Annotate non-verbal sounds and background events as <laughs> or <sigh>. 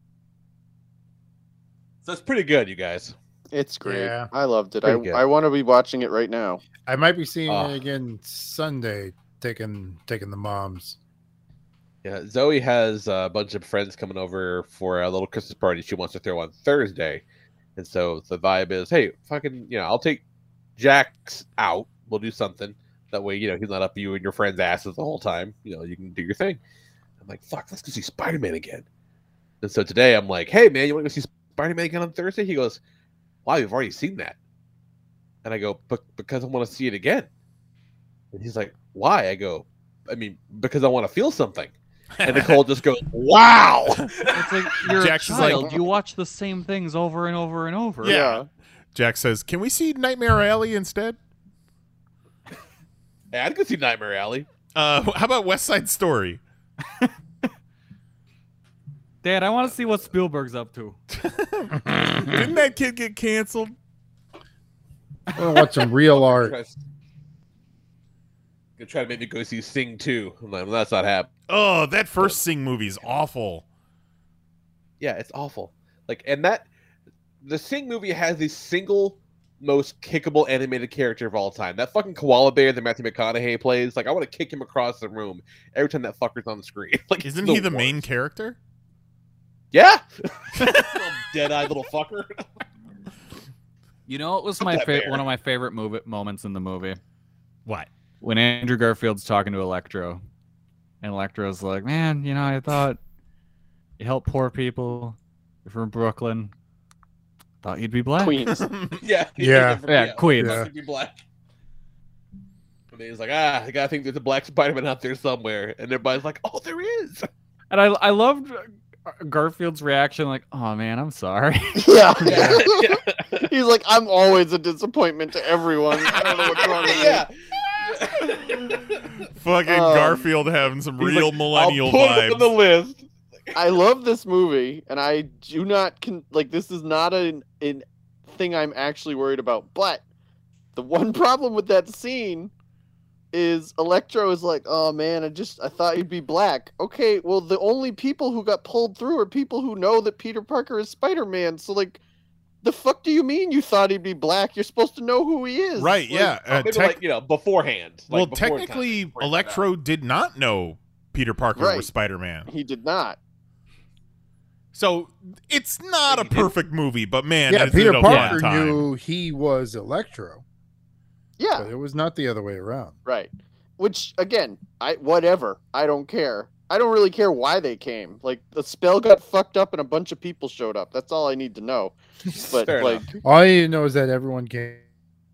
So it's pretty good, you guys. It's great. Yeah. I loved it. I, Pretty good. I want to be watching it right now. I might be seeing Ah. it again Sunday, taking taking the moms. Yeah, Zoe has a bunch of friends coming over for a little Christmas party she wants to throw on Thursday. And so the vibe is, hey, fucking, you know, I'll take Jax out. We'll do something. That way, you know, he's not up you and your friends' asses the whole time. You know, you can do your thing. I'm like, fuck, let's go see Spider Man again. And so today I'm like, hey, man, you want to go see Spider Man again on Thursday? He goes, wow, you've already seen that. And I go, but because I want to see it again. And he's like, why? I go, I mean, because I want to feel something. And <laughs> Nicole just goes, wow. It's like you're Jax a is like- child. you watch the same things over and over and over. Jack says, "Can we see Nightmare Alley instead?" <laughs> Hey, I'd go see Nightmare Alley. Uh, how about West Side Story? Dad, I want to see what Spielberg's up to. Didn't that kid get canceled? I want to watch some <laughs> real art. Tries- Gonna try to make me go see Sing 2. I'm like, well, that's not happening. Oh, that first Sing movie's awful. Yeah, it's awful. Like, and that the Sing movie has the single most kickable animated character of all time. That fucking koala bear that Matthew McConaughey plays. Like, I want to kick him across the room every time that fucker's on the screen. <laughs> Like, Isn't he the main character? <laughs> Yeah, dead eyed little fucker. You know, it was Fuck my that fa- bear. one of my favorite movie moments in the movie What? when Andrew Garfield's talking to Electro, and Electro's like, "Man, you know, I thought you help poor people. You're from Brooklyn. Thought you'd be black." Queens. <laughs> yeah, Yeah. Yeah, Queens. must be Yeah. black. And he's like, ah, I gotta think there's a black Spider-Man out there somewhere, and everybody's like, oh, there is. <laughs> And I I loved uh, Garfield's reaction, like, "Oh man, I'm sorry." <laughs> <laughs> Yeah. <laughs> He's like, I'm always a disappointment to everyone. I don't know what's <laughs> wrong <laughs> with Yeah. Fucking Um, Garfield having some he's real like, millennial "I'll put vibes. it on the list. I love this movie, and I do not con- like. This is not an an thing I'm actually worried about. But the one <laughs> problem with that scene is Electro is like, "Oh man, I just I thought you'd be black." Okay, well the only people who got pulled through are people who know that Peter Parker is Spider Man. So like, the fuck do you mean you thought he'd be black? You're supposed to know who he is, Right, Like, yeah. uh, Maybe tec- like you know beforehand. like, well, before time, technically, break it out. Electro did not know Peter Parker Right. was Spider Man. He did not. So it's not a perfect movie, but man, yeah, is Peter it a Parker fun time. knew he was Electro. Yeah. but it was not the other way around. Right. Which again, I whatever. I don't care. I don't really care why they came. Like the spell got fucked up and a bunch of people showed up. That's all I need to know. But Fair like All I need to know is that everyone came.